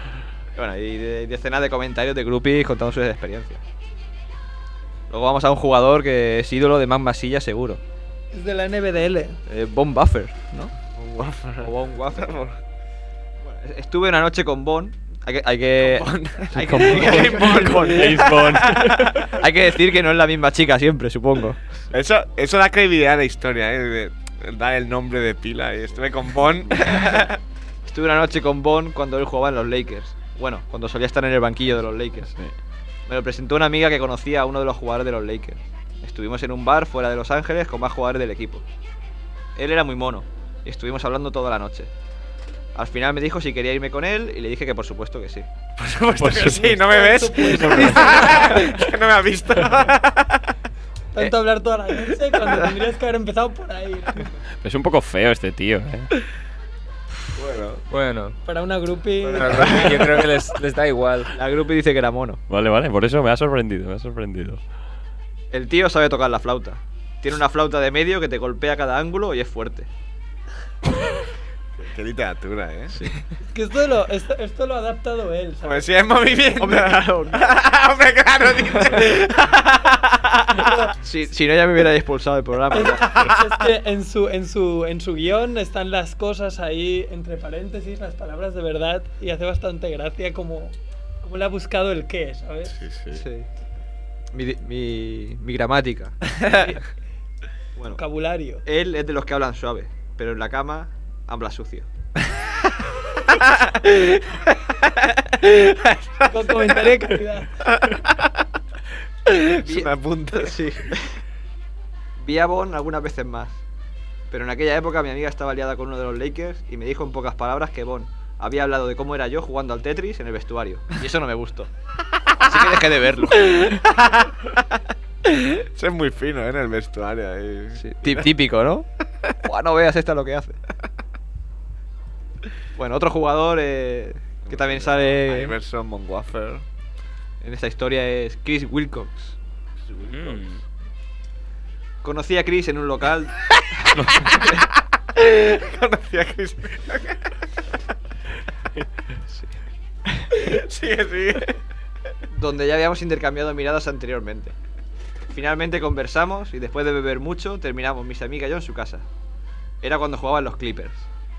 bueno, y de- decenas de comentarios de groupies contando sus experiencias. Luego vamos a un jugador que es ídolo de más masilla seguro. Es de la NBDL. Eh, Bon Buffer, ¿no? O Bon Wafer. Bueno, es- estuve una noche con Bon. Hay que. Hay que, hay que- Con Bon. hay que- Con Bon. James Bond. Hay que decir que no es la misma chica siempre, supongo. Eso, eso da credibilidad a la historia, ¿eh? de- de dar el nombre de pila. Y estuve con Bon. Estuve una noche con Bon cuando él jugaba en los Lakers. Bueno, cuando solía estar en el banquillo de los Lakers. Me lo presentó una amiga que conocía a uno de los jugadores de los Lakers. Estuvimos en un bar fuera de Los Ángeles con más jugadores del equipo. Él era muy mono y estuvimos hablando toda la noche. Al final me dijo si quería irme con él y le dije que por supuesto que sí. Por supuesto que sí, ¿no me ves? que no me ha visto. Eh. Tanto hablar toda la noche cuando tendrías que haber empezado por ahí. Es un poco feo este tío, ¿eh? Bueno. Bueno. Para una groupie. Yo creo que les, les da igual. La groupie dice que era mono. Vale, vale, por eso me ha sorprendido, me ha sorprendido. El tío sabe tocar la flauta. Tiene una flauta de medio que te golpea cada ángulo y es fuerte. Qué literatura, ¿eh? Que esto lo, esto, esto lo ha adaptado él. ¿sabes? Poesía en movimiento. Hombre, claro. Ah, Hombre, claro, dice. Si, si no, ya me hubiera expulsado del programa. Es que en su, en, su, en su guión están las cosas ahí, entre paréntesis, las palabras de verdad, y hace bastante gracia como, como le ha buscado el qué, ¿sabes? Sí. Mi, di- mi- mi gramática. bueno, Vocabulario. él es de los que hablan suave, pero en la cama habla sucio. Con comentario de calidad. Vi- Sí. Vi a Bon algunas veces más. Pero en aquella época mi amiga estaba liada con uno de los Lakers y me dijo en pocas palabras que Bon había hablado de cómo era yo jugando al Tetris en el vestuario. Y eso no me gustó. Así que dejé de verlo. Eso es muy fino, ¿eh? En el vestuario. ahí. Tip- Típico, ¿no? Buah, no veas esta lo que hace. Bueno, otro jugador eh, que también sale Iverson, Monwafer. en esta historia es Chris Wilcox. Mm. Conocí a Chris en un local. Conocí a Chris. Sigue, sigue. donde ya habíamos intercambiado miradas anteriormente. Finalmente conversamos y después de beber mucho terminamos mis amigas y yo en su casa. Era cuando jugaban los Clippers.